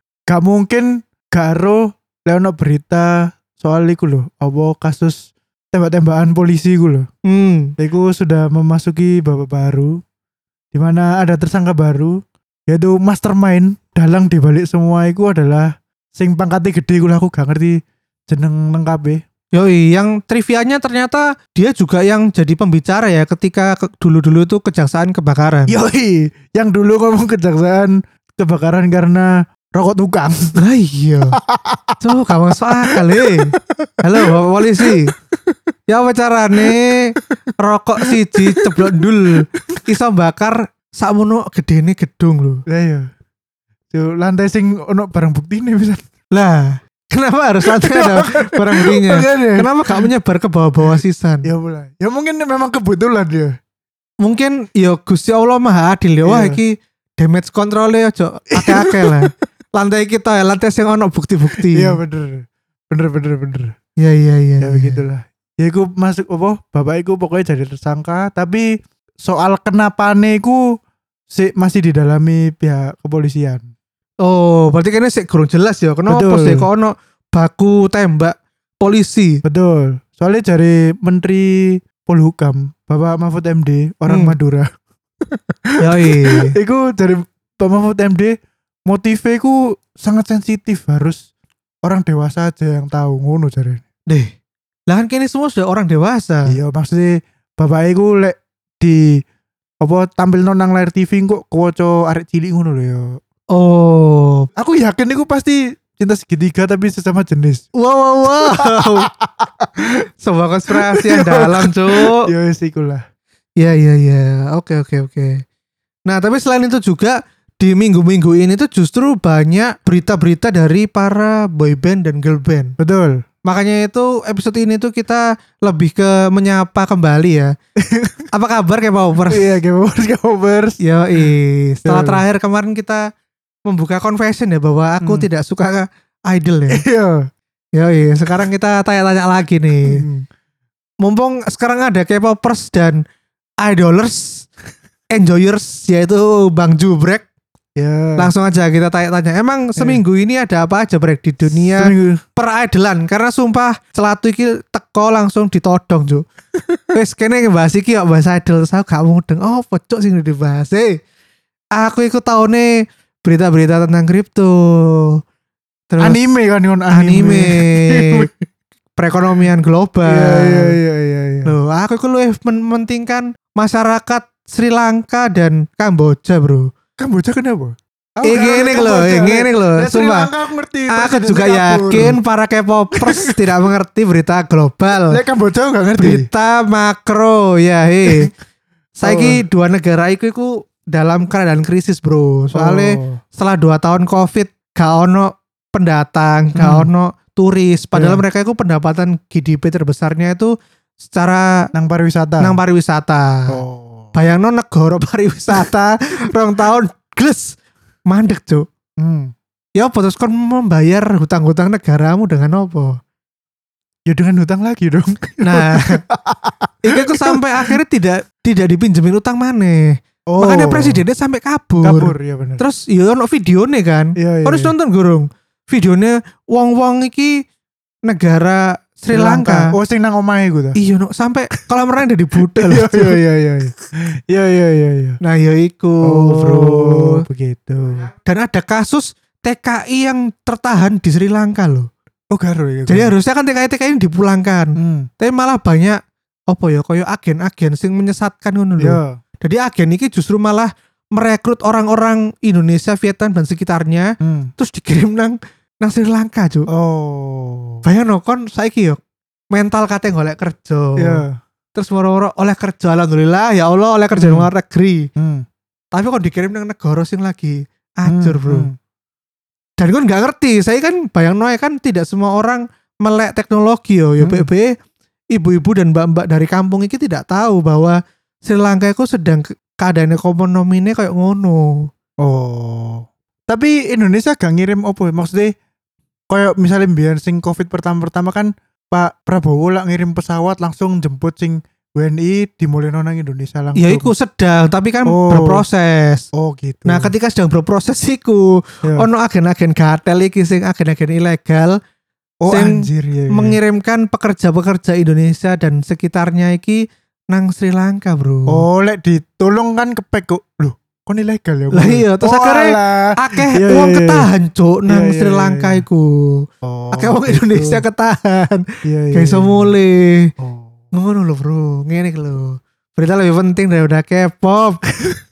gak mungkin gak ero lek ono berita soal iku lho, apa kasus tembak-tembakan polisi iku lho. Hmm. Iku sudah memasuki babak baru di mana ada tersangka baru yaitu mastermind dalang di balik semua iku adalah sing pangkatnya gede iku lho, aku gak ngerti jeneng lengkapnya Yoi, yang trivianya ternyata dia juga yang jadi pembicara ya ketika ke- dulu-dulu itu kejaksaan kebakaran. Yoi, yang dulu ngomong kejaksaan kebakaran karena rokok tukang. Lah iya. Tuh kamu masuk akal eh. Halo Bapak polisi. Ya apa carane rokok siji ceblok dul iso bakar sakmono gedene gedung lho. Lah ya. Yo lantai sing ono barang bukti nih bisa. Lah, kenapa harus ada ada barang buktinya? Makanya. Kenapa gak menyebar ke bawah-bawah sisan? Ya mulai. Ya mungkin ini memang kebetulan ya. Mungkin ya Gusti Allah Maha Adil ya. Wah Iya. iki damage control-e aja akeh-akeh lah. Lantai kita ya, lantai sing ono bukti-bukti. Iya, Iya bener. Bener bener bener. iya, iya. Ya begitulah. Ya iku masuk apa? Bapak iku pokoknya jadi tersangka, tapi soal kenapa iku si masih didalami pihak kepolisian. Oh, berarti kayaknya sih kurang jelas ya. Kenapa Betul. sih kok ono baku tembak polisi? Betul. Soalnya dari Menteri Polhukam, Bapak Mahfud MD, orang Hmm. Madura. Ya, Yoi. Iku dari Pak Mahfud MD motifnya iku sangat sensitif harus orang dewasa aja yang tahu ngono jare. Deh. Lah kan kini semua sudah orang dewasa. Iya maksudnya bapak iku lek di apa tampil nang layar TV kok koco arek cilik ngono lho ya. Oh. Aku yakin iku pasti cinta segitiga tapi sesama jenis. Wow wow wow. Sebuah konspirasi yang dalam, Cuk. Ya wis iku lah. Iya iya iya. Oke oke oke. Nah tapi selain itu juga di minggu-minggu ini tuh justru banyak berita-berita dari para boy band dan girl band. Betul. Makanya itu episode ini tuh kita lebih ke menyapa kembali ya. Apa kabar kayak Powers? Iya, game Gamers Gamers. Yo Setelah Betul. terakhir kemarin kita membuka confession ya bahwa aku Hmm. tidak suka idol ya. Iya. Yo Sekarang kita tanya-tanya lagi nih. Hmm. mumpung sekarang ada K-popers dan idolers, enjoyers yaitu Bang Jubrek. Ya. Langsung aja kita tanya-tanya. Emang Iya. seminggu ini ada apa aja Brek di dunia Seminggu. peridolan? Karena sumpah celatu iki teko langsung ditodong, Cuk. Wis kene bahas iki kok bahas idol saya gak mudeng. Oh, pocok sing dibahas. Eh, aku ikut tahunnya berita-berita tentang kripto. Terus anime, anime kan kon anime. perekonomian global. Iya iya iya iya iya. Loh, aku itu lebih mementingkan masyarakat Sri Lanka dan Kamboja, bro. Kamboja kenapa? Aku Eh, gak ngerti gini loh, Oh, Kamboja, eh, Le. gini loh, Lah, Sri sumpah. Lanka Aku ngerti. Aku presiden juga Singapura. yakin para K-popers tidak mengerti berita global, Lek Kamboja aku gak ngerti. berita makro, ya he. Oh. Saiki dua negara itu iku dalam keadaan krisis, bro. Soalnya Oh. setelah dua tahun COVID, gak ono pendatang, gak Hmm. ono turis. Padahal Iya. mereka itu pendapatan GDP terbesarnya itu secara nang pariwisata. nang Nah. pariwisata. Ah. Oh. Bayangno negara pariwisata rong tahun gles mandek cuk. Hmm. Ya apa terus kon membayar hutang-hutang negaramu dengan apa? Ya dengan hutang lagi dong. Nah, itu aku sampai akhirnya tidak tidak dipinjemin utang maneh. Oh. Makanya presidennya sampai kabur. kabur ya benar. Terus ya ono videone kan. Iya iya. Harus iya. nonton gurung. Videonya wong-wong iki negara Sri Lanka. Oh sing nang omahe iku ta. Iya no, sampai kalau mereka jadi budal. Iya iya iya iya. iya. Iya iya iya iya. Nah, ya iku, bro. begitu. dan ada kasus TKI yang tertahan di Sri Lanka loh. Oh garo ya. Jadi garo. harusnya kan TKI TKI ini dipulangkan, Hmm. tapi malah banyak apa ya koyo agen-agen sing menyesatkan ngono lho. Iya. Jadi agen ini justru malah merekrut orang-orang Indonesia, Vietnam dan sekitarnya Hmm. terus dikirim nang nang Sri Lanka, Cuk. Oh. Bayangno kon saiki yo mental kate golek kerja. Iya. terus moro-moro oleh kerja alhamdulillah ya Allah oleh kerja Hmm. luar negeri Hmm. tapi kok dikirim nang negara sing lagi acur Hmm, bro hmm. dan gue nggak ngerti saya kan bayang kan tidak semua orang melek teknologi yo yo Hmm. PB ibu-ibu dan mbak-mbak dari kampung ini tidak tahu bahwa Sri Lanka itu sedang ke- keadaan ekonominya kayak ngono Oh. Tapi Indonesia gak ngirim opo ya? maksudnya kayak misalnya biar sing Covid pertama-pertama kan Pak Prabowo lah ngirim pesawat langsung jemput sing WNI di Mulyono nang Indonesia langsung. ya iku sedang tapi kan Oh. berproses Oh gitu. nah ketika sedang berproses iku Ya. ono agen-agen gatel iki sing agen-agen ilegal oh sing anjir ya. ya. mengirimkan pekerja-pekerja Indonesia dan sekitarnya iki nang Sri Lanka bro Oh lek ditolong kan kepek kok. Loh, kon ilegal ya. Lah iya, terus Oh, akhirnya- alah. akeh Iya, wong iya, iya. ketahan cuk nang Iya, iya, Sri iya, Lanka iya. iku. Oh, akeh wong gitu. Indonesia ketahan. Iya, iya, Kayak iso iya. mulih. Oh. Ngono lho, Bro. Ngene iki lho. Berita lebih penting daripada K-pop.